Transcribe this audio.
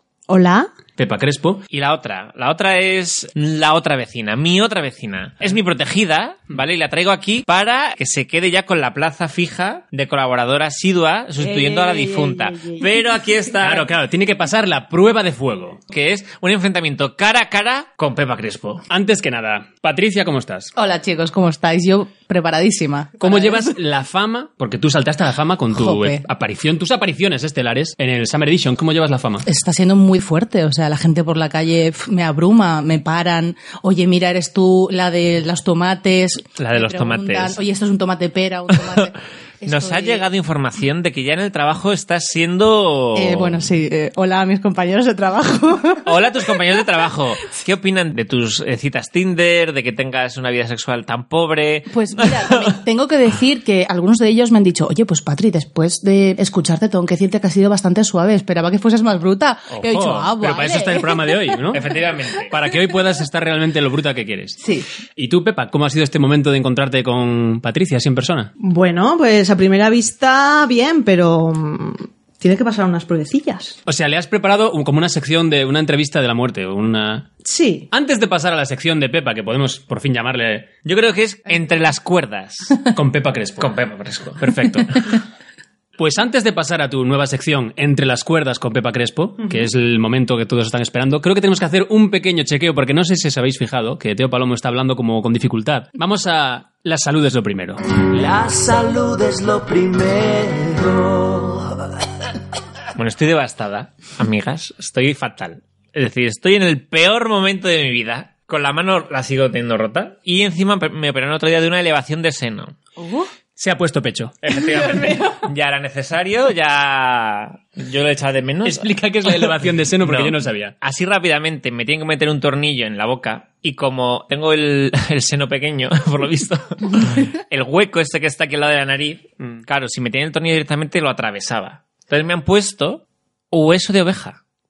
Hola. Pepa Crespo. Y la otra. La otra es la otra vecina, mi otra vecina. Es mi protegida, Mm. ¿vale? Y la traigo aquí para que se quede ya con la plaza fija de colaboradora asidua, sustituyendo a la difunta. Pero aquí está. Claro, claro, tiene que pasar la prueba de fuego. Que es un enfrentamiento cara a cara con Pepa Crespo. Antes que nada, Patricia, ¿cómo estás? Hola chicos, ¿cómo estáis? Yo preparadísima. ¿Cómo llevas la fama? Porque tú saltaste a la fama con tu Jope. eh, aparición, tus apariciones estelares en el Summer Edition. ¿Cómo llevas la fama? Está siendo muy fuerte, o sea, la gente por la calle pf, me abruma, me paran. Oye, mira, eres tú la de los tomates. La de Me los tomates. preguntan, Oye, esto es un tomate pera, un tomate. Nos ha Estoy- llegado información de que ya en el trabajo estás siendo. Eh, bueno, sí. eh, hola a mis compañeros de trabajo. Hola a tus compañeros de trabajo. ¿Qué opinan de tus eh, citas Tinder, de que tengas una vida sexual tan pobre? Pues mira, también tengo que decir que algunos de ellos me han dicho, oye, pues Patri, después de escucharte tengo que decirte que has sido bastante suave, esperaba que fueses más bruta. Y he dicho, Ojo, ah, Pero para vale". eso está el programa de hoy, ¿no? Efectivamente. Para que hoy puedas estar realmente lo bruta que quieres. Sí. ¿Y tú, Pepa, cómo ha sido este momento de encontrarte con Patricia, así en persona? Bueno, pues a primera vista bien, pero mm, tiene que pasar unas pruebecillas. O sea, le has preparado un- como una sección de una entrevista de la muerte, o una... Sí. Antes de pasar a la sección de Pepa, que podemos por fin llamarle Yo creo que es entre las cuerdas. con Pepa Crespo. Con Pepa Crespo. Perfecto. Pues antes de pasar a tu nueva sección Entre las cuerdas con Pepa Crespo, que es el momento que todos están esperando, creo que tenemos que hacer un pequeño chequeo porque no sé si os habéis fijado que Teo Palomo está hablando como con dificultad. Vamos a las saludes lo primero. La salud es lo primero. Bueno, estoy devastada, amigas. Estoy fatal. Es decir, estoy en el peor momento de mi vida. Con la mano la sigo teniendo rota. Y encima pe- me operaron otro día de una elevación de seno. Se ha puesto pecho. Efectivamente. ya era necesario, ya. Yo lo echaba de menos. Explica qué es la elevación de seno porque yo Ah. no sabía. Así rápidamente me tienen que meter un tornillo en la boca y como tengo el, el seno pequeño, por lo visto, el hueco este que está aquí al lado de la nariz, Mm. claro, si me tienen el tornillo directamente lo atravesaba. Entonces me han puesto hueso de oveja.